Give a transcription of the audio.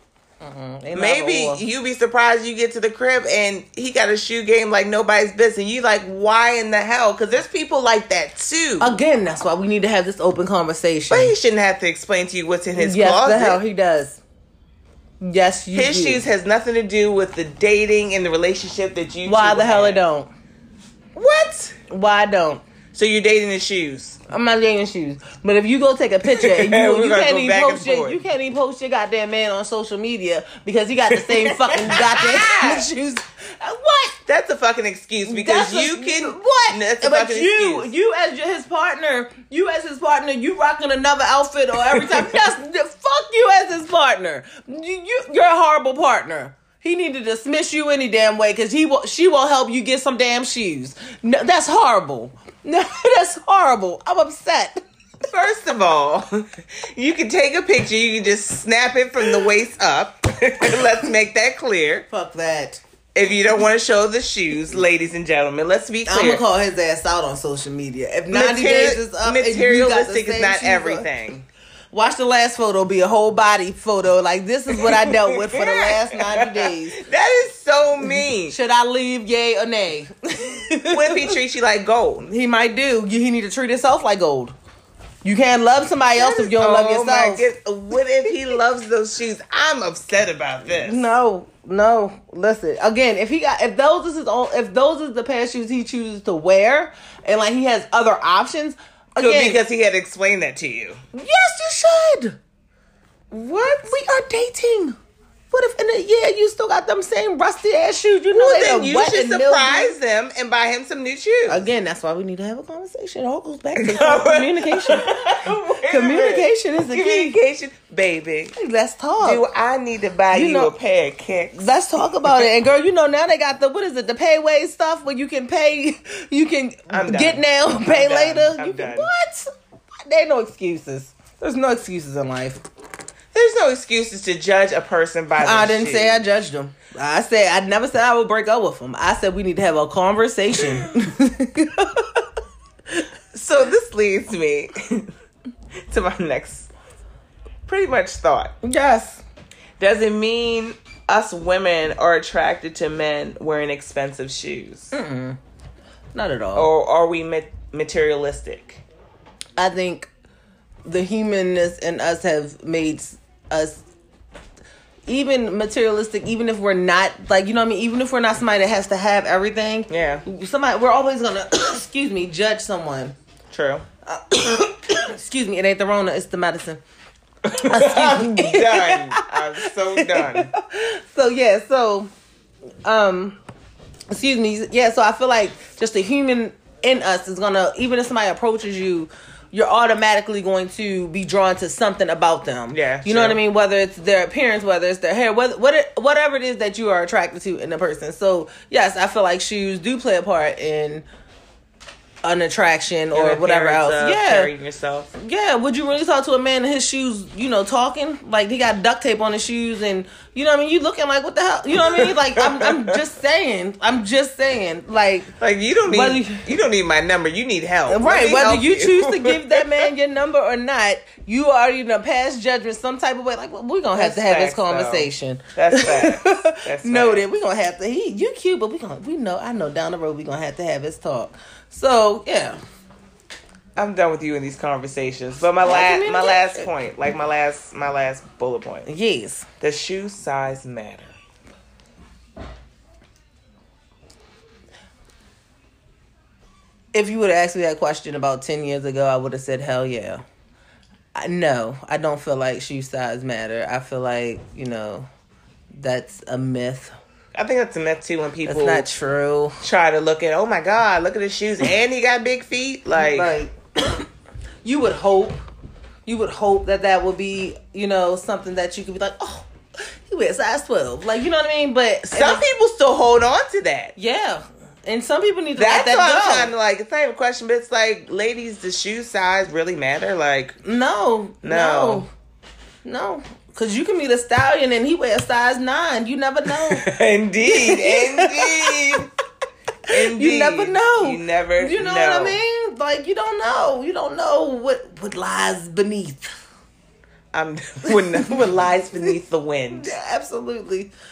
Ain't maybe never or. you be surprised you get to the crib and he got a shoe game like nobody's business. And you like, why in the hell? Because there's people like that too. again, that's why we need to have this open conversation. but he shouldn't have to explain to you what's in his yes, closet. the hell he does. Yes, you. his do. shoes has nothing to do with the dating and the relationship that you. Why two the hell have. it don't? What? Why don't? So you're dating the shoes. I'm not dating shoes. But if you go take a picture and you, We're you gonna can't go even back and post your forth. you can't even post your goddamn man on social media because he got the same fucking goddamn shoes. What? That's a fucking excuse because That's a- you can. what? That's a but fucking you, excuse. you as your- his partner, you as his partner, you rocking another outfit or every time. That's fuck you as his partner. You, you you're a horrible partner. He need to dismiss you any damn way because he will. She will help you get some damn shoes. No, that's horrible. No, that's horrible. I'm upset. First of all, you can take a picture. You can just snap it from the waist up. Let's make that clear. Fuck that. If you don't want to show the shoes, ladies and gentlemen, let's be I'm clear. gonna call his ass out on social media. If 90 Materi- days is up, and you got the materialistic is same not shoes on- everything. Watch the last photo be a whole body photo. Like this is what I dealt with for the last 90 days. That is so mean. Should I leave, yay or nay? what if he treats you like gold? he might do. You- He need to treat himself like gold. You can't love somebody else if you don't love Oh my yourself. goodness. What if he loves those shoes? I'm upset about this. No, no. Listen again. If he got if those is his own if those is the pair of shoes he chooses to wear, and like he has other options. So Again, because he had explained that to you. Yes, you should. What? We are dating. What if in a year you still got them same rusty ass shoes? You know Well, they then done you wet should and mildew. surprise them and buy him some new shoes. Again, that's why we need to have a conversation. It all goes back to communication. communication is the key. Communication, baby. Let's talk. Do I need to buy You you, know- a pair of kicks? Let's talk about it. And girl, you know now they got the what is it? The payway stuff where you can pay, you can I'm done. get now, pay I'm done. later. I'm you can, done. what? There ain't no excuses. There's no excuses in life. There's no excuses to judge a person by. I their didn't shoes. say I judged him. I said I never said I would break up with him. I said we need to have a conversation. So this leads me to my next, pretty much thought. yes. Does it mean us women are attracted to men wearing expensive shoes, Mm. Not at all. or are we ma- materialistic? I think the humanness in us have made s- us even materialistic, even if we're not like you know what I mean, even if we're not somebody that has to have everything. Yeah, Somebody we're always gonna excuse me, judge someone. true. Excuse me, it ain't the Rona, it's the medicine. I'm done. I'm so done. So yeah, so um excuse me yeah so i feel like just the human in us is gonna even if somebody approaches you you're automatically going to be drawn to something about them Yeah, you know what i sure. mean whether it's their appearance whether it's their hair whether, what it, whatever it is that you are attracted to in a person so yes i feel like shoes do play a part in an attraction or Your whatever appearance else of yeah carrying yourself. yeah, would you really talk to a man in his shoes, you know, talking? Like he got duct tape on his shoes and you know what I mean? You looking like what the hell you know what I mean? Like I'm I'm just saying. I'm just saying. Like Like you don't need Whether- you, don't need my number. You need help. Let Right, me whether help you choose to give that man your number or not, you are in a past judgment some type of way. Like well, we're gonna That's have to have this facts, though. conversation. That's facts. That's Noted. We're gonna have to he you cute, but we gonna we know I know down the road we're gonna have to have this talk. So yeah. I'm done with you in these conversations. But my Why you last mean my that? last point, like my last my last bullet point, Yes. the shoe size matter. if you would have asked me that question about 10 years ago, I would have said, hell yeah. I, no, I don't feel like shoe size matter. I feel like, you know, that's a myth. I think that's a myth too when That's people not true. try to look at oh my god, look at his shoes and he got big feet. Like, Like, you would hope, you would hope that that would be, you know, something that you could be like, oh, he wears size 12. Like, you know what I mean? But some and it- people still hold on to that. yeah. And some people need to That's let why that I'm go. kind of like it's not even a question, but it's like ladies, the shoe size really matter. Like No, No. no, no. Cause you can meet a stallion and he wears size nine. You never know. indeed, indeed. Indeed. You never know. You never. You know, what I mean? Like you don't know. You don't know what what lies beneath. I'm when what lies beneath the wind. Yeah, absolutely.